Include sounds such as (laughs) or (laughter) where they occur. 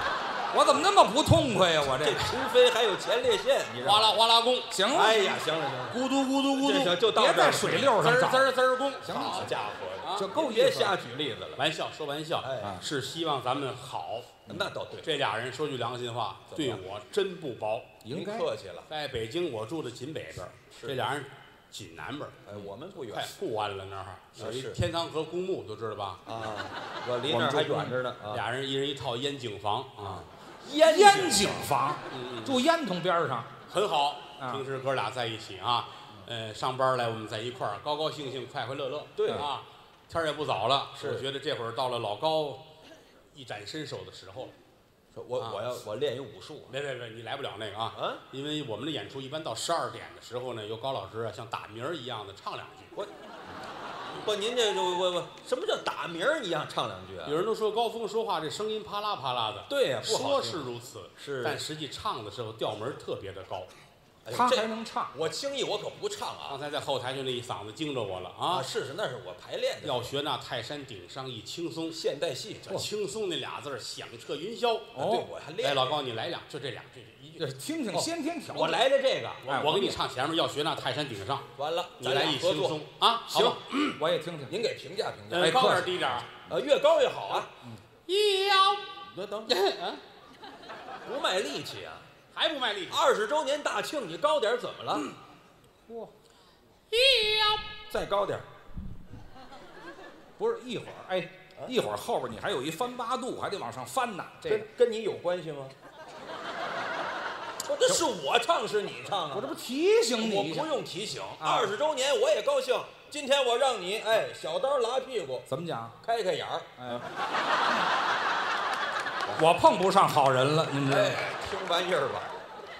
我怎么那么不痛快呀？(laughs) 我这这嫔妃还有前列腺，你知哗道吗？啦哗啦宫，行了，哎呀，啊行了行了，咕嘟咕嘟咕这嘟行，就到别这在儿。水溜滋上儿找滋。儿滋儿宫。行好了，家伙，这够意别思了瞎。举例子了。玩笑说玩笑，哎啊是希望咱们好。那倒对，这俩人说句良心话，怎么对了我真不薄。应您该客气了。在北京，我住的紧北边儿，这俩人紧南边儿，哎，我们不远快固安了那儿，是有一是天堂河公墓，都知道吧？啊，我离我那们儿住还远着呢啊。俩人一人一套烟景房啊，烟烟景房嗯嗯住烟囱边上，很好。啊平时哥俩在一起啊，呃，上班来我们在一块儿，高高兴兴，快快乐乐。嗯对啊，天儿也不早了，是我觉得这会儿到了老高一展身手的时候了。说我啊我要我练一武术别别别，你来不了那个啊，啊。因为我们的演出一般到十二点的时候呢，由高老师啊像打鸣儿一样的唱两句。不，您这就我我什么叫打鸣儿一样唱两句啊有？人都说高峰说话这声音啪啦啪啦的，对呀，不好说听是如此，是但实际唱的时候调门儿特别的高。哎呦他还这能唱。我轻易我可不唱啊刚才在后台就那一嗓子惊着我了啊！啊！是是，那是我排练的要学那泰山顶上一轻松，现代戏。这这轻松那俩字儿响彻云霄。啊哦对，我还来，练。老高，你来两，就这两句，一句。这听听哦先天条件，我来了这个，我哎我给你唱前面，要学那泰山顶上，完了，你咱来俩一合轻作松。啊！好行吧，，我也听听。嗯您给评价评价，呃哎高点儿客气低点儿啊，呃，越高越好啊。一腰，等等，啊不卖力气啊！ (laughs) 还不卖力气，二十周年大庆，你高点儿怎么了？嚯一腰。再高点儿，不是一会儿，哎，啊一会儿后边你还有一翻八度，还得往上翻呢。这个跟跟你有关系吗？不，这是我唱是你唱我啊这？不提醒我你一不下，用提醒，二十周年我也高兴。今天我让你哎，小刀拉屁股，怎么讲？开开眼儿，哎， (laughs) 我碰不上好人了，您知道吗？哎，听玩意儿吧，